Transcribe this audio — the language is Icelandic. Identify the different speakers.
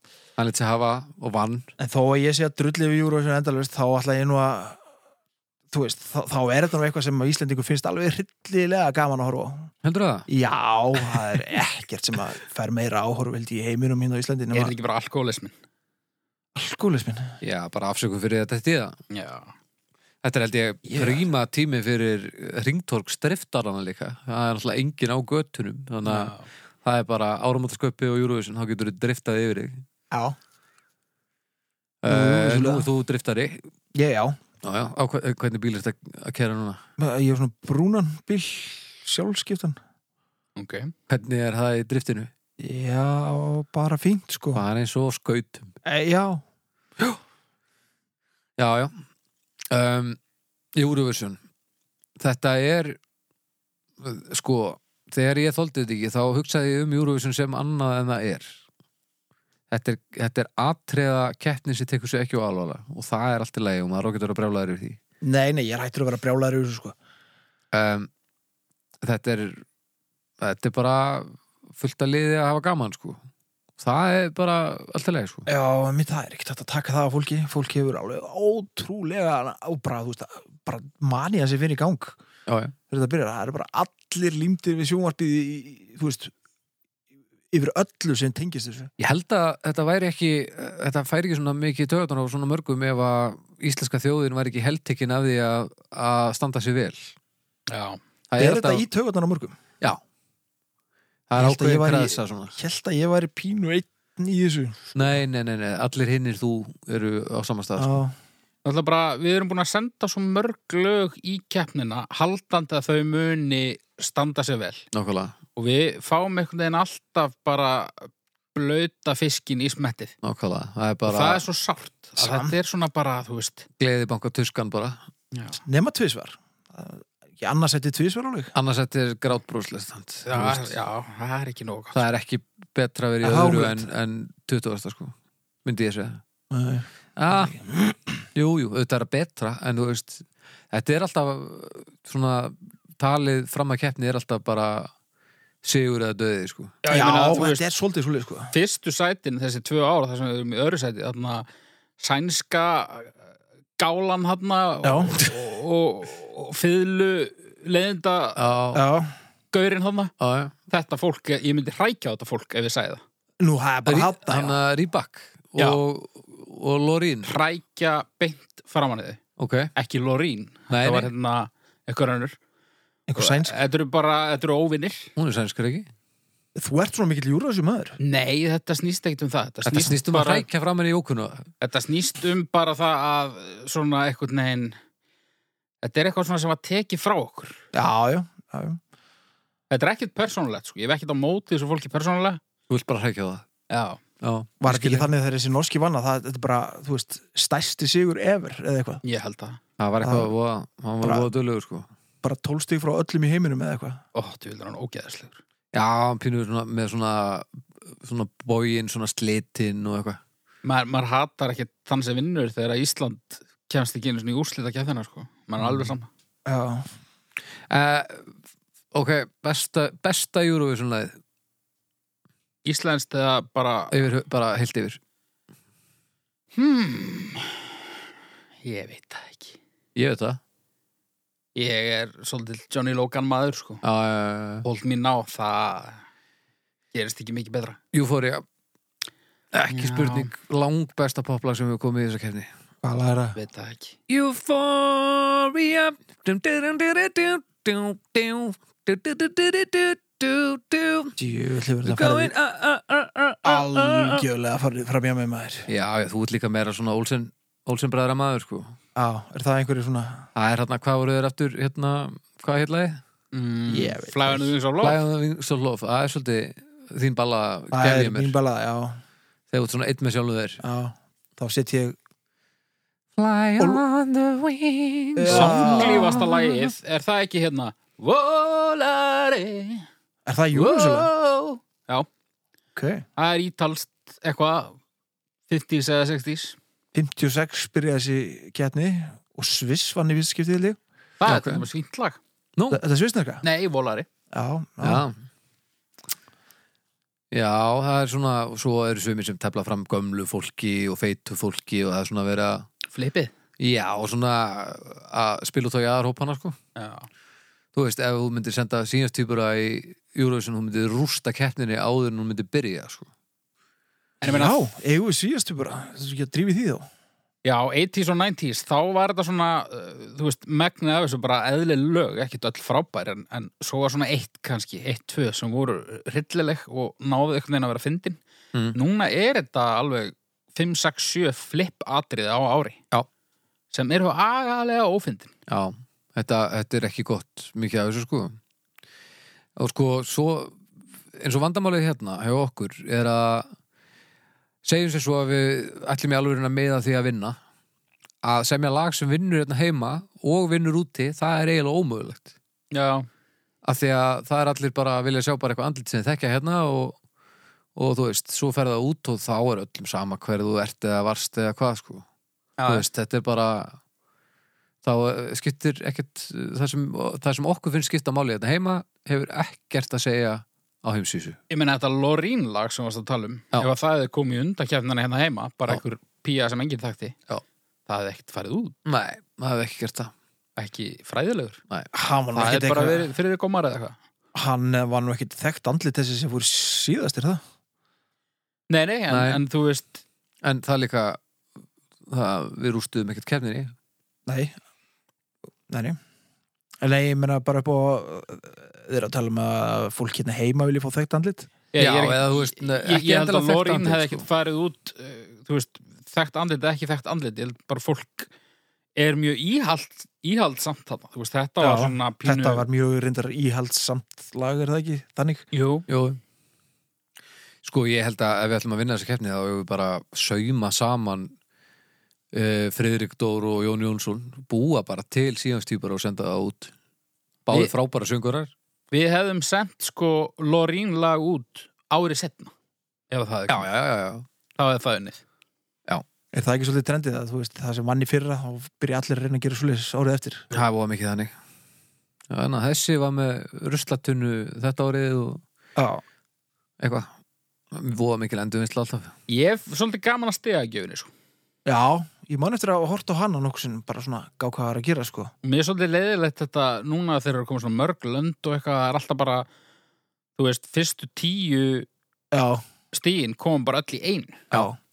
Speaker 1: hann lítið hafa og vann.
Speaker 2: En þó að ég sé að drulli við Eurovision endalvist þá ætla ég nú að þú veist, þá, þá er þetta nú eitthvað sem að Íslendingu finnst alveg hryllilega gaman að horfa á.
Speaker 1: Heldur það?
Speaker 2: Já, það er ekkert sem að fer meira áhorfildi í heiminum hérna á Íslandi
Speaker 3: Er
Speaker 2: nema
Speaker 3: þetta ekki bara alkoholismin?
Speaker 2: alkoholismin
Speaker 1: Já, bara afsökum fyrir þetta tíða.
Speaker 3: Já.
Speaker 1: Þetta er held ég
Speaker 2: Já.
Speaker 1: príma tími fyrir ringtorg streftarana líka. Það er náttúrulega engin á göttunum. Þannig að
Speaker 3: Já.
Speaker 1: það er bara áramátasköpi og Eurovision, þá getur þú driftað yfir þig.
Speaker 2: Já, Jú,
Speaker 1: Uh, nú
Speaker 2: vissulega.
Speaker 1: er þú driftari.
Speaker 2: ég já
Speaker 1: Já, já, á hve- hvernig bíl er þetta að kæra núna?
Speaker 2: Ég er svona brúnan bíl sjálfskiptan
Speaker 3: Ok.
Speaker 1: Hvernig er það í driftinu?
Speaker 2: Já, bara fínt sko
Speaker 1: Bara eins og á skautum.
Speaker 2: e, Já,
Speaker 1: Já, já. Um, Eurovision. Þetta er, uh, sko, þegar ég þoldi þetta ekki, þá hugsaði ég um Eurovision sem annað en það er. Þetta er, þetta er atriða keppnin sem tekur sig ekki á alvarlega og það er allt í lagi og maður ágætur að brjála þér yfir því.
Speaker 2: nei, nei, ég er hættur að vera brjálæður í þessu sko
Speaker 1: Um, þetta er, þetta er bara fullt að liði að hafa gaman, sko. Það er bara allt í lagi, sko.
Speaker 2: Já, mér það er ekkert hægt að taka það af fólki fólki hefur alveg ótrúlega ábra, þú veist, að- bara manið sem fyrir í gang
Speaker 1: Já, já.
Speaker 2: þegar þetta byrjar, það eru bara allir límdir við sjónvarpið í, í- þú veist yfir öllu sem tengist þessu
Speaker 1: Ég held að þetta væri ekki þetta færi ekki svona mikið töðan á svona mörgum ef að íslenska þjóðin var ekki heldtekinn af því að, að standa sér vel
Speaker 3: Já.
Speaker 1: Það
Speaker 2: Er þetta í taugarnar á mörgum?
Speaker 1: Já Það er
Speaker 2: Ég held að ég
Speaker 1: ákveðin
Speaker 2: var í-
Speaker 1: græðsa svona
Speaker 2: Hjælt að ég væri pínu einn í þessu
Speaker 1: Nei, nei, nei, nei, allir hinnir þú eru á sama stað
Speaker 2: Já,
Speaker 3: Það er bara, við erum búin að senda svo mörg lög í keppnina haldandi að þau muni standa sér vel.
Speaker 1: Nákvæmlega,
Speaker 3: Og við fáum einhvern veginn alltaf bara blauta fiskin í smettið.
Speaker 1: nákvæmlega Það er
Speaker 3: Og
Speaker 1: bara
Speaker 3: það er svo sárt. að
Speaker 2: Sam-
Speaker 3: Þetta er svona bara, þú veist,
Speaker 1: gleðibanka tuskan bara
Speaker 2: nema tvisvar Ég annars þetta er tvísveruleg.
Speaker 1: annars þetta er grátbrúslestand
Speaker 3: Já, já, það er ekki nóg gott.
Speaker 1: það er ekki betra að vera í
Speaker 2: Það er
Speaker 1: öðru en,
Speaker 2: hárrétt.
Speaker 1: en 20. sko myndi ég segja
Speaker 2: Nei.
Speaker 1: ah, Jú, jú, auðvitað er betra en þú veist, þetta er alltaf svona talið fram að keppni er alltaf bara sigur eða döði sko.
Speaker 2: Já,
Speaker 3: ég meina, þú veist,
Speaker 2: þetta er svolítið svolítið, sko.
Speaker 3: fyrstu sætin þessi tvö ára þar sem við erum í öðru sæti þarna sænska eh, gálan þarna og, og, og fyrlu leiðinda
Speaker 1: Já,
Speaker 2: Já.
Speaker 3: gaurinn þarna
Speaker 1: já, Ah, já
Speaker 3: þetta fólk, ég myndi hrækja á þetta fólk ef ég sagði það
Speaker 2: Nú, það er bara hatt
Speaker 1: Hanna Rýbak
Speaker 3: Já.
Speaker 1: og, og Lorín
Speaker 3: hrækja beint framan í þig,
Speaker 1: Ok,
Speaker 3: ekki Lorín
Speaker 1: Nei,
Speaker 3: það var
Speaker 1: nei.
Speaker 3: hérna eitthvað rannur
Speaker 2: Einhver sænsk.
Speaker 3: þetta eru bara, þetta eru óvinnir
Speaker 1: hún er sænskur ekki
Speaker 2: Þú ert svona mikill júra þessu maður.
Speaker 3: nei, þetta snýst ekkert um það þetta
Speaker 1: Þetta
Speaker 3: snýst,
Speaker 1: snýst um að
Speaker 3: bara,
Speaker 1: hrækja fram henni í ókunna
Speaker 3: þetta snýst um bara það að svona eitthvað neginn þetta er eitthvað svona sem var tekið frá okkur
Speaker 2: Já, já, já, já.
Speaker 3: Þetta er ekkert persónulegt, sko. Ég hef ekkert á móti þessu fólki persónulega.
Speaker 1: Þú vilt bara hrækja á það
Speaker 3: Já.
Speaker 1: Já,
Speaker 2: Var þetta
Speaker 1: skil
Speaker 2: ekki þannig þegar þessi norski vanna, það, þetta er bara, þú veist, stæsti sigur ever eða eitthvað.
Speaker 3: Ég held það.
Speaker 1: Það var eitthvað, voða, hann var
Speaker 2: Bara-
Speaker 1: voða dölugur sko
Speaker 2: Bara tólstig frá öllum í heiminum eða eitthvað.
Speaker 3: Ó, þú vildur hann ógeðislegur.
Speaker 1: Já, hann pínur svona, með svona svona bógin, svona slitinn og eitthvað
Speaker 3: Maður, maður hatar ekkert þann sem vinnur þegar að Ísland kemst ekki einu svona í úrslita kefðina, sko. Maður er alveg sama.
Speaker 2: Já.
Speaker 1: Uh, ok, besta, besta Eurovision lagið
Speaker 3: Íslands þegar bara...
Speaker 1: yfir, bara heilt yfir
Speaker 3: Hmm. Ég veit það ekki.
Speaker 1: Ég veit það
Speaker 3: Ég er svolítið Johnny Logan maður, sko.
Speaker 1: uh,
Speaker 3: Hold me now, það gerist ekki mikið betra.
Speaker 1: Euphoria Ekki
Speaker 3: Já.
Speaker 1: spurning, lang besta poplag sem við komið í þessa kefni
Speaker 2: Hvað er það?
Speaker 3: Veit það ekki.
Speaker 1: Euphoria dum, dum, dum, dum, dum, dum, dum, dum, dum, dum, dum, dum, dum,
Speaker 2: Djú, hlifur
Speaker 1: dum,
Speaker 2: þetta farið
Speaker 1: Going uh, uh, uh, uh, uh, uh, uh.
Speaker 2: algjörlega farið fram hjá með maður.
Speaker 1: Já, já, þú ert líka meira svona Olsen Olsen bræðra maður sko
Speaker 2: Já, er það einhverju svona...
Speaker 1: Það er hérna, hvað voru þeir aftur hérna, hvað heitlaði?
Speaker 3: Mm,
Speaker 2: Ég veit
Speaker 3: Flæðan við eins og
Speaker 1: Fly on the Wings of Love, það er svolítið þín balla
Speaker 2: Það
Speaker 1: gerði
Speaker 2: er
Speaker 1: ég mér
Speaker 2: mín balað, já.
Speaker 1: þegar þú ert svona einn með sjálfum þér
Speaker 2: Já, þá set ég...
Speaker 1: Fly
Speaker 2: Og-
Speaker 1: on the wings
Speaker 2: Já.
Speaker 3: Samglífasta lagið, er það ekki hérna Volari
Speaker 2: Er það júrasöla?
Speaker 3: Wow.
Speaker 2: Ok.
Speaker 3: Það er ítalst eitthvað 50s eða 60s
Speaker 2: 56 byrjaði þessi getni og Sviss vann í visskiptið lík.
Speaker 3: Það
Speaker 1: Já,
Speaker 3: er
Speaker 1: ok.
Speaker 3: þetta með svínt lag
Speaker 1: Nú,
Speaker 2: Þetta er Svissnerka?
Speaker 3: Nei, Volari
Speaker 2: Já, já.
Speaker 1: já Já, það er svona og svo eru sumir sem tefla fram gömlu fólki og feitu fólki og það er svona að vera
Speaker 3: Flipið
Speaker 1: já, og svona að spila út á jáðarhópana sko
Speaker 3: Já,
Speaker 1: Þú veist, ef þú myndir senda síðast týpura í Eurovision, hún myndir rústa keppninni áður en hún myndir byrja sko
Speaker 3: En ég meina-
Speaker 2: Já, eigum við síðastu bara. Þetta er ekki að drífi því þá.
Speaker 3: já 80s og 90s Þá var þetta svona, uh, þú veist, megnið af þessu bara eðli lög Ekkert öll frábær en, en svo var svona eitt kannski, eitt, tvö sem voru hryllileg og náðu einhvern veginn að vera fyndin
Speaker 1: Mm.
Speaker 3: Núna er þetta alveg 5, 6, 7 flip atriði á ári
Speaker 1: Já.
Speaker 3: Sem eru agalega ófyndin
Speaker 1: Já, þetta, þetta er ekki gott mikið af þessu sko og sko, svo eins og vandamálið hérna hjá okkur er að segjum sér svo að við ætlum í alveg að meða því að vinna að semja lag sem vinnur hérna heima og vinnur úti, það er eiginlega ómögulegt
Speaker 3: Já,
Speaker 1: af því að það er allir bara að vilja sjá bara eitthvað andlit sem þeir þekkja hérna og, og þú veist, svo ferða út og þá er öllum sama hver þú ert eða varst eða hvað sko
Speaker 3: já,
Speaker 1: þú veist, þetta er bara þá eh, skiptir ekkert eh, það sem, það sem okkur finnst skipta máli þetta heima hefur ekkert að segja á heimsísu
Speaker 3: Ég meina þetta Lorín lag sem varst að tala um
Speaker 1: Já.
Speaker 3: ef að það hefði komið undakefnina hérna heima bara
Speaker 1: Já.
Speaker 3: einhver pía sem enginn þekkti
Speaker 1: Já.
Speaker 3: það hefði ekkert farið út,
Speaker 1: Nei, það hefur ekki gert það
Speaker 3: ekki fræðilegur
Speaker 2: Hann var nú
Speaker 3: það
Speaker 2: ekkert
Speaker 3: hefði bara
Speaker 2: eitthvað-
Speaker 3: verið fyrir gómar eða eitthvað
Speaker 2: hann eh, var nú ekkert þekkt andlit þessi sem fór síðast er það
Speaker 3: Nei, nei, en,
Speaker 1: Nei.
Speaker 3: en þú veist
Speaker 1: en það er líka það, við rústuðum ekkert kefninni
Speaker 2: nei, nei, nei. nei ég meina bara upp á eh, þeir eru að tala um að fólk hérna heima vilja fá þekkt andlit
Speaker 3: ég, ég, er
Speaker 1: eða
Speaker 3: ekki,
Speaker 1: þú veist, ne,
Speaker 3: ég, ég,
Speaker 1: ekki
Speaker 3: held að
Speaker 1: endilega sko. þekkt
Speaker 3: Lorín
Speaker 1: andlit,
Speaker 3: hefði ekkert farið út uh, þú veist, þekkt andlit eða ekki þekkt andlit, ég held bara fólk er mjög íhald íhald samt þarna, þú veist, þetta
Speaker 2: Já,
Speaker 3: var svona pínu
Speaker 2: þetta var mjög reyndar íhaldsamt lag er það ekki, þannig
Speaker 3: Jú,
Speaker 1: Jú. Sko, ég held að ef við ætlum að vinna þessa keppni þá hefur við bara sauma saman eh, uh, Friðrik Dór og Jón Jónsson búa bara til síðanstýpar og senda það út Báði
Speaker 3: Við-
Speaker 1: frábæra söngurar
Speaker 3: Við hefðum sendt sko Lorín lag út árið setna ef það er
Speaker 1: Já, já, já, já
Speaker 3: þá er það unnið
Speaker 2: Er það ekki svolítið trendið að þú veist það sem vann í fyrra þá byrja allir að reyna að gera svolítið árið eftir
Speaker 1: Það er búið mikið þannig Já, en að þessi var með ruslatunnu þetta árið og
Speaker 2: Já,
Speaker 1: eitthvað Voða mikil endurvinnsla alltaf
Speaker 3: Ég hef svolítið gaman að stiga gjöfunni sko.
Speaker 2: ég man eftir að horta á hana nokkuð sinnum bara svona gá hvað það er að gera sko
Speaker 3: og mér er svolítið leiðilegt þetta núna þegar þeir eru komið svona mörg lönd og eitthvað það er alltaf bara þú veist, fyrstu tíu
Speaker 2: Já,
Speaker 3: stíin komum bara öll í einu
Speaker 2: já,